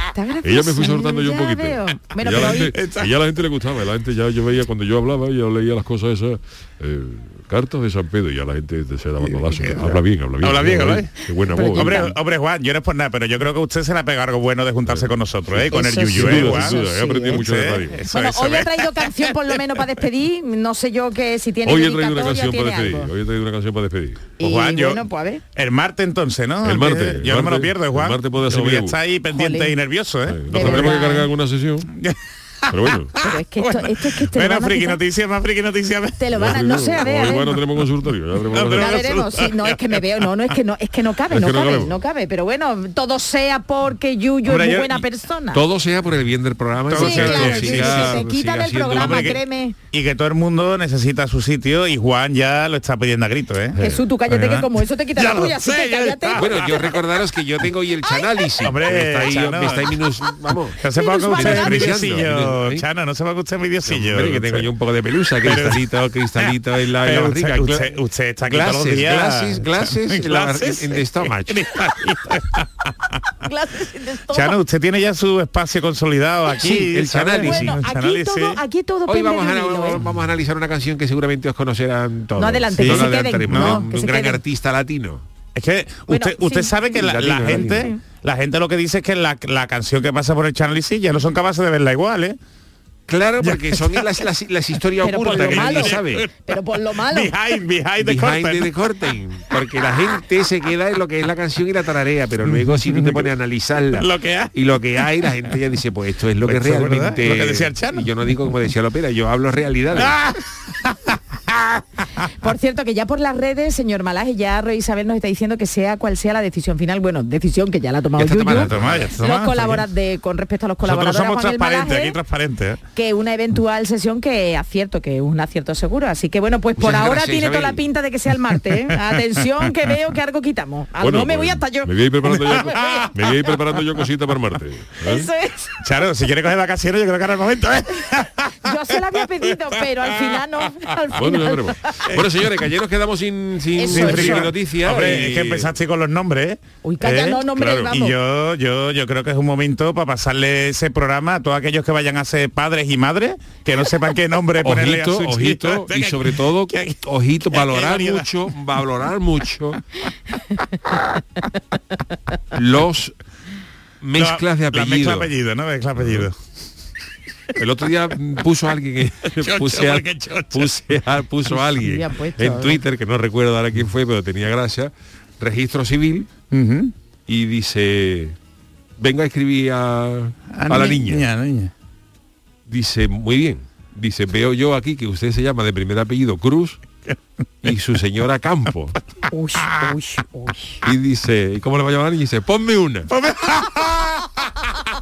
Está gracioso, Y ya me fui soltando yo un ya poquito. veo. Y Bueno, ya pero la hoy- gente- Está- y ya a la gente le gustaba. La gente ya yo veía cuando yo hablaba, yo leía las cosas esas. eh, cartas de San Pedro y ya la gente se daba codazo. Habla bien, habla bien. Habla bien, habla bien. Qué buena Pero voz. ¿eh? yo- Hombre, hombre, Juan, yo no es por nada, pero yo creo que usted se la pega algo bueno de juntarse con nosotros, ¿eh? Con el Eso sí, yuyu, Sin ¿eh, duda, Juan? sin duda, he aprendido Sí, mucho de radio. eso, Bueno, eso, hoy ¿eh? he traído canción por lo menos para despedir. No sé yo que si tiene Hoy he traído una canción para dedicatoria, tiene despedir. algo. Hoy he traído una canción para despedir. Pues, Y Juan, yo- bueno, pues a ver. El martes entonces, ¿no? El martes, el Yo no me lo Eh, martes, pierdo, el Juan. martes puede hacer Yo voy a Billy estar ahí pendiente Jolín. y nervioso, ¿eh? Nos De tendremos que verdad. cargar alguna sesión. Pero bueno. Pero es que esto, Bueno, esto es que este te lo menos van a friki quitar. noticias, más friki noticias. Te lo van a, no sé, a ver, a Hoy, ver. bueno, tenemos consultorio. ya tenemos No, pero- consultorio. Ya veremos, sí, no es que me veo, no, no es que no, es que no cabe, Es no que no cabe, cabemos. no cabe, pero bueno, todo sea porque Yuyu Hombre, es muy yo- buena persona. Todo sea por el bien del programa. y Todo porque sí, sea- esto claro, sí, Yuyu, sí, siga- se te quita siga del siendo- programa, Hombre, que- créeme. Y que todo el mundo necesita su sitio y Juan ya lo está pidiendo a gritos, ¿eh? Jesús, tú cállate que ¿Verdad? como eso te quita Ya la lo tuya, así sé, que ya cállate. está. Bueno, yo recordaros que yo tengo hoy el chanálisis. Hombre, me está ahí, Chano. me está ahí minus, vamos. No se ponga usted Minusvalorando. en Minusvalorando, vidiosillo, ¿eh? Chano, no se ponga usted en vidiosillo. Hombre, que tengo yo un poco de pelusa, Pero- cristalito, cristalito en la, en la Pero barriga. usted, cla- usted, usted está aquí todos los Glasses, días. glasses, glasses en la- Glasses. in the stomach. Clases de estómago. Chano, usted tiene ya su espacio consolidado aquí. Sí, el ¿sabe? chanálisis. bueno, El aquí chanálisis. todo, aquí todo Hoy pende vamos a, de un hilo, ¿eh? vamos a analizar una canción que seguramente os conocerán todos. No adelante, que no se la queden, adelantaremos, ¿no? de un, que se gran queden. artista latino. Es que Bueno, usted, usted sí. sabe que la, Latino, la latino. gente, la gente lo que dice es que la, la canción que pasa por el chanálisis ya no son capaces de verla igual, ¿eh? Claro, porque son las, las, las historias Pero por ocultas lo que nadie malo, sabe. pero por lo malo. Behind, behind the Behind curtain. the curtain, porque la gente se queda en lo que es la canción y la tararea, pero luego si tú te pones a analizarla Lo que hay. y lo que hay, la gente ya dice, pues esto es lo Pues que esto es verdad, realmente... lo que decía el Chano. Y yo no digo como decía Lopera, yo hablo realidad. ¡Ah! Por cierto, que ya por las redes, señor Malaje, ya Rey Isabel nos está diciendo que sea cual sea la decisión final, bueno, decisión que ya la ha Ya tomado está Yuyu, tomada, está tomada, ya está tomada, los colabora- sí. de- con respecto a los Nosotros colaboradores somos Juan el transparentes, Malaje, aquí transparentes. ¿eh? que una eventual sesión que acierto, que es un acierto seguro. Así que bueno, pues por Muchas ahora gracias, tiene toda Isabel. la pinta de que sea el martes. ¿eh? Atención, que veo que algo quitamos. Algo Bueno, me voy pues, hasta yo. Me voy a ir preparando yo, Ah, me voy a ir preparando yo cositas para el martes. ¿eh? Eso es. Charo, si quiere coger vacaciones, yo creo que ahora es el momento, ¿eh? Yo se la había pedido, pero al final no. Al Bueno, ya final- veremos. Bueno, señores, que ayer nos quedamos sin, sin, Eso, sin eso. friki noticias. Hombre, y- es que empezaste con los nombres, ¿eh? Uy, calla, ¿Eh? no, no, hombre, vamos. Y yo, yo, yo creo que es un momento para pasarle ese programa a todos aquellos que vayan a ser padres y madres, que no sepan qué nombre ponerle a Ojito, su chico. ojito y sobre todo Que- que- ojito que- que hay valorar variedad. mucho, valorar mucho los mezclas de La- La mezcla apellido. de apellido, ¿no? Mezcla de apellido. El otro día mm, puso alguien que Chocho, puse a- porque chocho. puse a- puso a alguien había puesto, en ¿no? Twitter que no recuerdo ahora quién fue, pero tenía gracia, registro civil Ujú. y dice vengo a escribir a, a la niña. niña. Dice, muy bien. Dice, veo yo aquí que usted se llama de primer apellido Cruz y su señora Campo. Uy, uy, uy. Y dice, ¿y cómo le va a llamar? Y dice, ponme una.